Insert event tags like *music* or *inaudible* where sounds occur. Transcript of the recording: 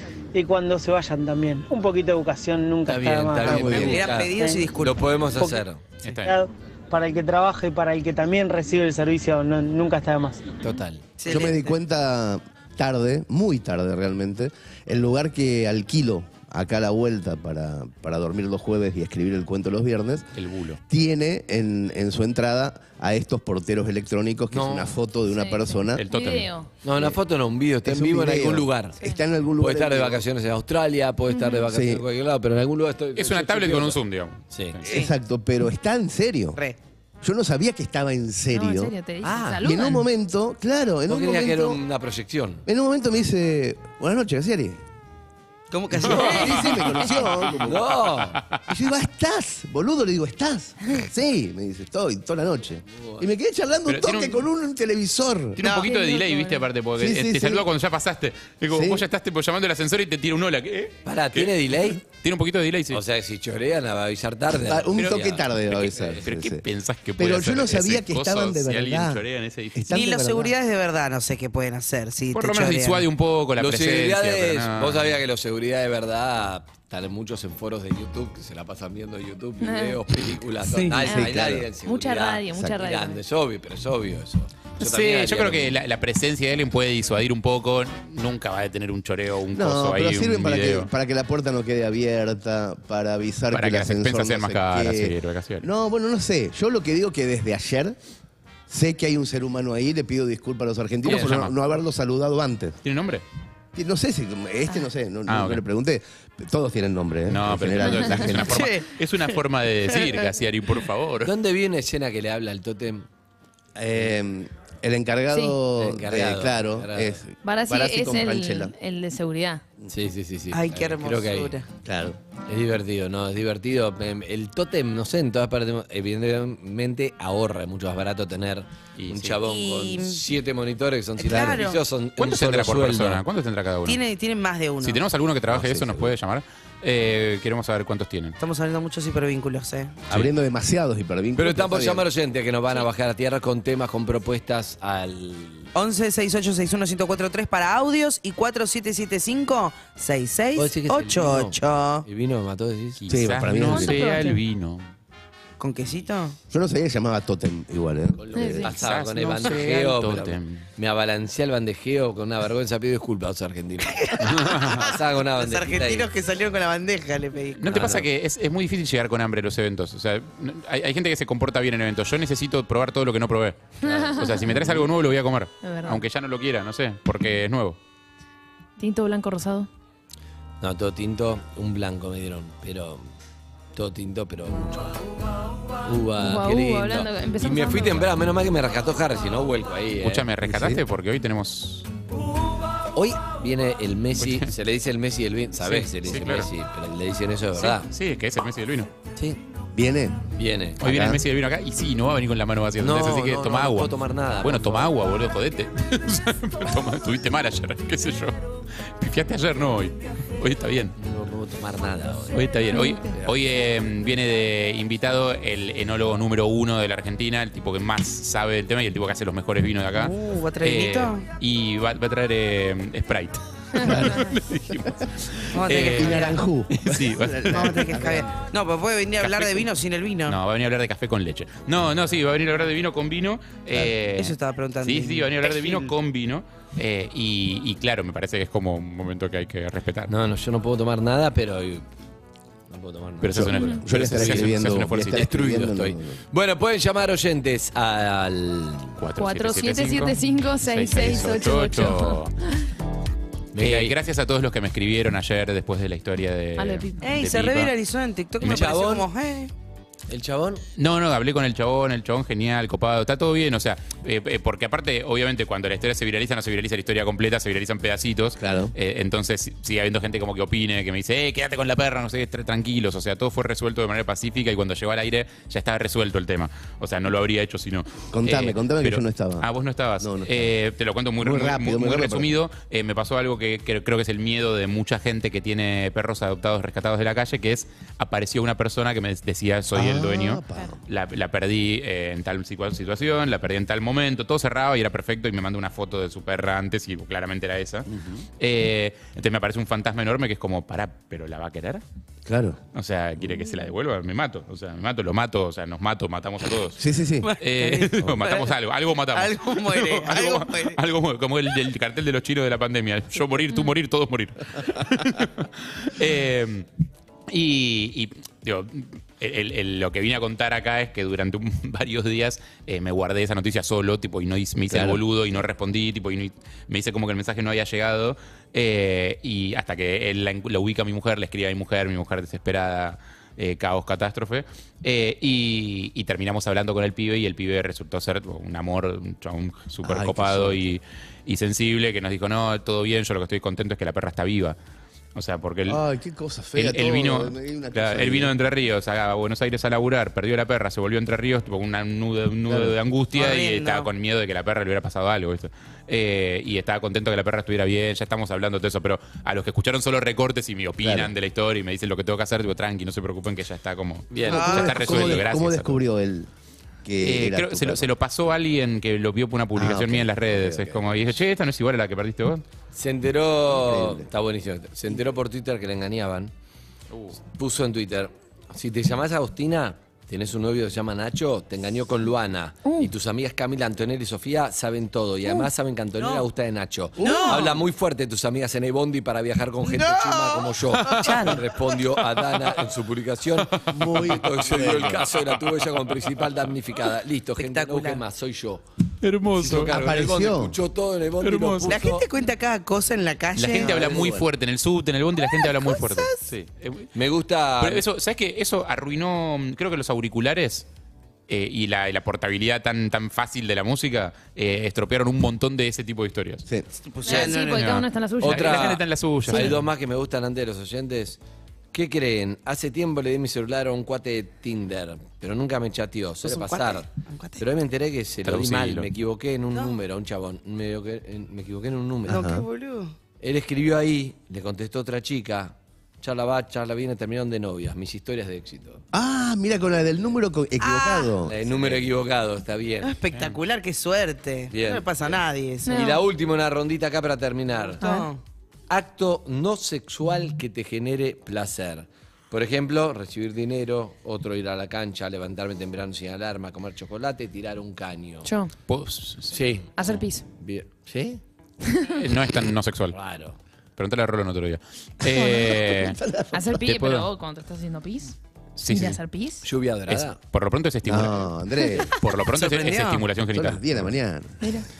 y cuando se vayan también. Un poquito de educación nunca Está está, bien, más. está bien. está bien. Claro. Sí. Lo podemos Un poquito hacer. de cuidado Para el que trabaja y para el que también recibe el servicio, no- nunca está de más. Total. Yo me di cuenta tarde, muy tarde realmente, el lugar que alquilo acá a la vuelta para, para dormir los jueves y escribir el cuento los viernes, El bulo. *laughs* tiene en, en su entrada a estos porteros electrónicos, que No. es una foto de una persona. No, una foto no, un video. Está Es en un vivo en video. algún lugar. Está en algún Puede lugar estar de en vivo. vacaciones en Australia, puede estar de Ujú. vacaciones Sí. en cualquier lado, pero en algún lugar estoy. Es una estoy tablet con curioso. un zoom, digamos. Sí. Exacto, pero está en serio. Yo no sabía que estaba en serio. serio, te dicen, ah, y en saludan. un momento, claro, en Vos un creías momento, que era una proyección. en un momento me dice, buenas noches, Siri. ¿Cómo que así? Sí, sí, me conoció. como- No. Y yo digo, "Ah, ¿estás? Boludo, le *laughs* digo, ¿estás? Sí, me dice, estoy toda la noche. Y me quedé charlando Pero un toque tiene un- con un televisor. Tiene un poquito de delay, eh. viste, aparte, porque Sí, te- sí, te sí. saluda cuando ya pasaste. Digo, Sí. vos ya estás tipo, llamando al ascensor y te tira un hola. ¿Qué? Pará, ¿Qué? ¿tiene delay? *laughs* Tiene un poquito de delay, sí. O sea, si chorean, va a avisar tarde. Ah, un Pero- toque tarde va a avisar. ¿Pero qué Sí, sí. pensás que puede Pero yo hacer no sabía ese que coso estaban de si alguien verdad. chorea en ese edificio? Están Ni de los verdad. seguridades de verdad no sé qué pueden hacer. Si Por te lo menos chorean. disuade un poco la los presencia. seguridades, pero no. vos sabías que los seguridad de verdad están muchos en foros de YouTube que se la pasan viendo YouTube, Ah. videos, películas. Sí. no, nadie- Sí, hay claro. nadie en Mucha seguridad radio, mucha mirando, radio. Es obvio, pero es obvio eso. No sé, también haría yo creo lo que mismo. la, la presencia de alguien puede disuadir un poco. Nunca va a tener un choreo, un No, coso ahí, pero sirven un para que, video. para que la puerta no quede abierta, para avisar Para que el las ascensor expensas no sean más se caras, quede. sí, vacaciones. No, bueno, no sé. Yo lo que digo que desde ayer sé que hay un ser humano ahí, le pido disculpas a los ¿Cómo argentinos por se no, llama? no haberlo saludado antes. ¿Tiene nombre? Y No sé si este no sé, no, no- Ah, no ok. le pregunté. Todos tienen nombre, ¿eh? No, En pero general, es, la es una gente. forma, es una forma de decir, Casiari, por favor. ¿Dónde viene escena que le habla el tótem? Eh, el encargado, Sí. El encargado, eh, claro, el encargado. es Barassi Barassi es con Franchella. el, el de seguridad. Sí, sí, sí, sí. Ay, qué Eh, creo que ahí. hermosura. Claro. Es divertido, ¿no? Es divertido. Em, El tótem, no sé, en todas partes, evidentemente ahorra, es mucho más barato tener un chabón Y- con siete monitores que son siete Claro. servicios, son un ¿Cuántos solo tendrá por sueldo. persona? ¿Cuántos tendrá cada uno? Tiene- tienen más de uno. Si tenemos alguno que trabaje No, sí, eso, nos seguro. puede llamar. Eh, queremos saber cuántos tienen. Estamos hablando muchos hipervínculos, ¿eh? Abriendo demasiados hipervínculos. Pero están por está bien. llamar oyentes que nos van a bajar a tierra con temas, con propuestas al. 11 68 61 1043 para audios y 4775 6688. El vino me mató, decís. Sí, Quizás para mí no sí. sea el vino. ¿Con quesito? Yo no sabía que se llamaba Totem igual, ¿eh? Lo que Sí, sí. pasaba con el Quizás no sea el bandejeo. pero tótem. me abalancé al bandejeo con una vergüenza. Pido disculpas a los *laughs* argentinos. pasaba con una Los bandejita argentinos que salieron con la bandeja le pedí. ¿No te pasa que es, es muy difícil llegar con hambre a los eventos? O sea, no- hay, hay gente que se comporta bien en eventos. Yo necesito probar todo lo que no probé. O sea, si me traes algo nuevo, lo voy a comer. *laughs* Es verdad. Aunque ya no lo quiera, no sé, porque es nuevo. Tinto blanco rosado. y- No, todo tinto, un blanco me dieron. Pero. Todo tinto, pero mucho. Uva, Uva, qué uva, lindo. hablando- y empezamos me fui hablando- temprano, menos mal que me rescató Harry, si no vuelco ahí. eh. Escúchame, rescataste porque hoy tenemos. Hoy viene el Messi, se le dice el Messi del vino. Sabés que Sí, se le sí, dice claro. Messi, pero le dicen eso de Sí, verdad. Sí, es que es el Messi del vino. Sí. ¿Viene? Viene. Hoy viene Acá. el Messi del vino acá y sí, no va a venir con la mano vacía. No, entonces, así que no, toma no, no agua. puedo tomar nada, Bueno, por toma agua, boludo, jodete. *laughs* Toma, Estuviste mal ayer, *laughs* qué sé yo. Pifiaste ayer, no hoy. Hoy está bien. No puedo tomar nada hoy. Hoy está bien. Hoy, hoy eh, viene de invitado el enólogo número uno de la Argentina, el tipo que más sabe del tema y el tipo que hace los mejores vinos de acá. Eh, Uh, ¿va a traer vinito? Y va, va a traer eh, Sprite. Le dijimos. Vamos a tener que Eh, cambiar. *laughs* Sí, va a traer- Vamos a tener que escabear. No, pero puede venir a hablar de vino sin el vino. No, va a venir a hablar de café con leche. No, no, sí, va a venir a hablar de vino con vino. eh, Eso estaba preguntando. Sí, sí, va a venir a hablar de vino con vino. eh, y, y claro, me parece que es como un momento que hay que respetar. No, no, yo no puedo tomar nada, pero. eh, No puedo tomar nada. Pero se hace una- Yo- yo pero le se- estaré se hace- se escribiendo, hace un esfuerzo. le estaré Destruido escribiendo, estoy. no, no, no. Bueno, pueden llamar oyentes al. 4775-6688. Eh, gracias a todos los que me escribieron ayer después de la historia de. A lo de Pipa. Ey, de se Ah, Pipa. revelarizó en TikTok. Me ¿El pareció chabón? como, eh. ¿El chabón? No, no, hablé con el chabón, el chabón genial, copado, está todo bien, o sea, eh, eh, porque aparte, obviamente, cuando la historia se viraliza, no se viraliza la historia completa, se viralizan pedacitos. Claro. entonces sigue habiendo gente como que opine, que me dice, eh, quédate con la perra, no sé, tra- tranquilos, o sea, todo fue resuelto de manera pacífica y cuando llegó al aire ya estaba resuelto el tema. O sea, no lo habría hecho si no. Contame, Eh, contame que pero- yo no estaba. Ah, vos no estabas. Eh, te lo cuento muy, Muy muy- rápido, muy- muy muy rápido, resumido. Eh, me pasó algo que, que creo que es el miedo de mucha gente que tiene perros adoptados, rescatados de la calle, que es apareció una persona que me decía soy el dueño. Ah, La, la perdí eh, en tal situa- situación, la perdí en tal momento, todo cerrado y era perfecto y me mandó una foto de su perra antes y claramente era esa. Eh, entonces me aparece un fantasma enorme que es como, pará, ¿pero la va a querer? Claro. O sea, quiere que se la devuelva, me mato. O sea, me mato, lo mato, o sea, nos mato, matamos a todos. Sí, sí, sí. Eh, *laughs* *laughs* no, matamos algo, algo matamos. Algo muere, algo muere. Algo mu- como el, el cartel de los chinos de la pandemia. Yo morir, tú morir, todos morir. Eh, y, y, digo, el- el- lo que vine a contar acá es que durante un- *laughs* varios días eh, me guardé esa noticia solo, tipo, y no hice, me hice Claro. el boludo y no respondí, tipo, y no hi- me hice como que el mensaje no había llegado. eh, y hasta que él la, encu- la ubica a mi mujer, le escribe a mi mujer, mi mujer desesperada. eh, caos, catástrofe. eh, y, y terminamos hablando con el pibe y el pibe resultó ser tipo, un amor, un chabón súper Ay, qué copado suerte. y, y sensible que nos dijo, no, todo bien, yo lo que estoy contento es que la perra está viva. O sea, porque él, Ay, qué cosa fea. él, él todo. vino, Hay una claro, cosa él ahí. vino de Entre Ríos a Buenos Aires a laburar, perdió la perra, se volvió a Entre Ríos, tipo una nudo- un nudo Claro. de angustia y Horrendo. estaba con miedo de que la perra le hubiera pasado algo. ¿viste? Eh, y estaba contento que la perra estuviera bien, ya estamos hablando de todo eso, pero a los que escucharon solo recortes y me opinan Claro. de la historia y me dicen lo que tengo que hacer, digo, tranqui, no se preocupen que ya está como... Bien. ya ¿Cómo, está cómo resuelto, Ah, de- gracias. cómo descubrió él que Eh, era creo- tu se, lo, perro? Ah, se lo pasó a alguien que lo vio por una publicación ok. mía en las redes. Es como, y dije, che, esta no es igual a la que perdiste vos. Se enteró. Está buenísimo. Se enteró por Twitter que la engañaban. Uh. Puso en Twitter: Si te llamás Agustina, tenés un novio que se llama Nacho, te engañó con Luana. Uh. Y tus amigas Camila, Antonella y Sofía saben todo. Y además saben que Antonella No. gusta de Nacho. Uh. No. Habla muy fuerte de tus amigas en Ebondi para viajar con gente No. chima como yo. Chan. Respondió a Dana en su publicación. Muy excedió el caso y la tuvo ella como principal damnificada. Listo, gente, no busquen más, soy yo. Hermoso. Apareció. Escuchó todo en el bondi. lo La puso. Ah, gente cuenta cada cosa en la calle. La gente habla muy fuerte en el subte, en el bondi, la gente habla muy fuerte. Sí. Eh, Me gusta. Pero eso, ¿sabes qué? Eso arruinó, mm, creo que los auriculares eh, y, la, y la portabilidad tan, tan fácil de la música eh, estropearon un montón de ese tipo de historias. Sí. Ah, sí, no, no, porque no. cada uno está en la suya. Otra, La gente está en la suya. Hay dos más que me gustan antes de los oyentes. ¿Qué creen? Hace tiempo le di mi celular a un cuate de Tinder, pero nunca me chateó. Suele ¿Sos un pasar. cuate? Pero hoy me enteré que se lo di Traducilo. mal. Me equivoqué en un número, un chabón. Me, equivoqué- en- me equivoqué en un número. No, qué boludo. Él escribió ahí, le contestó otra chica. Charla va, charla viene, terminaron de novias. Mis historias de éxito. Ah, mira, con la del número co- equivocado. El número equivocado, está bien. No, espectacular, qué suerte. Bien. No le pasa a nadie eso. Y la última, una rondita acá para terminar. No. Acto no sexual que te genere placer. Por ejemplo, recibir dinero, otro ir a la cancha, levantarme temprano sin alarma, comer chocolate, tirar un caño. Yo. Sí. Hacer pis. Bien. ¿Sí? Eh, *laughs* No es tan no sexual. Claro. Preguntale a *laughs* Rolón otro día. Eh, Hacer ¿te pis, puedo? pero vos cuando te estás haciendo pis. Sí, ir sí, a sí. hacer pis. Lluvia Es- por lo pronto es estimulación. No, Andrés. *laughs* Por lo pronto es, es Sorprendió. estimulación Son genital. las 10 de la mañana. Mira.